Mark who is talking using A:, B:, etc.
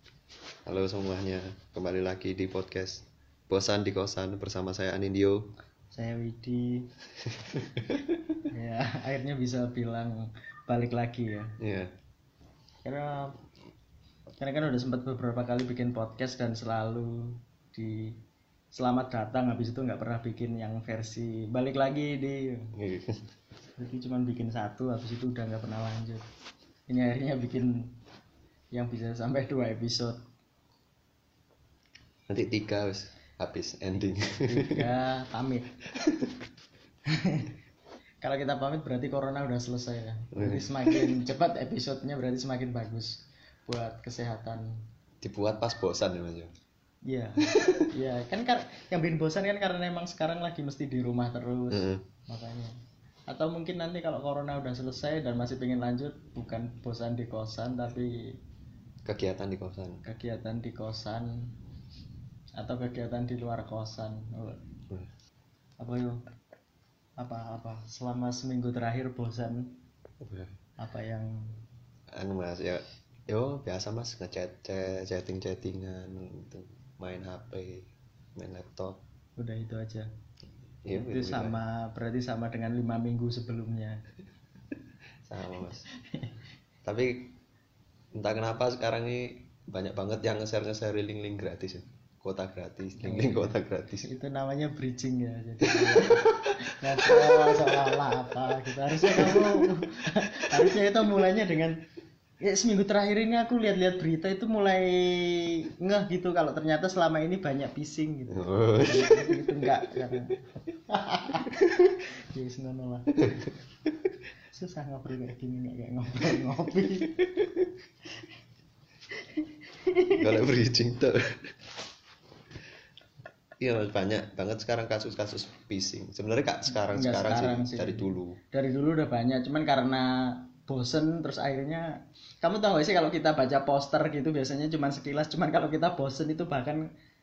A: Halo semuanya, kembali lagi di podcast Bosan di Kosan bersama saya Anindio.
B: Saya Widi. ya, akhirnya bisa bilang balik lagi ya.
A: Iya,
B: Karena karena kan udah sempat beberapa kali bikin podcast dan selalu di selamat datang habis itu nggak pernah bikin yang versi balik lagi di jadi cuma bikin satu habis itu udah nggak pernah lanjut ini akhirnya bikin yang bisa sampai dua episode
A: nanti tiga wis habis ending.
B: ya pamit kalau kita pamit berarti corona udah selesai ya berarti semakin cepat episodenya berarti semakin bagus buat kesehatan
A: Dibuat pas bosan ya Mas. ya?
B: Iya, iya kan kar yang bikin bosan kan karena emang sekarang lagi mesti di rumah terus
A: Heeh.
B: makanya. Atau mungkin nanti kalau corona udah selesai dan masih pengen lanjut bukan bosan di kosan tapi
A: Kegiatan di kosan.
B: kegiatan di kosan atau kegiatan di luar kosan.
A: Hmm.
B: Apa yuk? Apa apa selama seminggu terakhir bosan apa yang
A: Anu Mas ya, yo biasa Mas ngechat chat, chatting chattingan gitu. main HP, main laptop.
B: udah itu aja?
A: Iya,
B: itu sama berarti sama dengan lima minggu sebelumnya.
A: sama mas. Tapi entah kenapa sekarang ini banyak banget yang nge-share nge-share link-link gratis ya. Kota gratis link-link kota gratis.
B: Itu namanya bridging ya jadi nggak tahu seolah-olah apa gitu harusnya kamu harusnya itu mulainya dengan ya seminggu terakhir ini aku lihat-lihat berita itu mulai ngeh gitu kalau ternyata selama ini banyak phishing gitu.
A: Oh,
B: itu, enggak karena ya wis ngono lah. Susah ngobrol kayak gini nggak kayak ngobrol ngopi.
A: Kalau bridging tuh. Iya banyak banget sekarang kasus-kasus phishing sebenarnya kak sekarang sekarang,
B: sekarang
A: sih,
B: sih.
A: dari dulu.
B: Dari dulu udah banyak cuman karena bosen terus akhirnya kamu tahu gak sih kalau kita baca poster gitu biasanya cuman sekilas cuman kalau kita bosen itu bahkan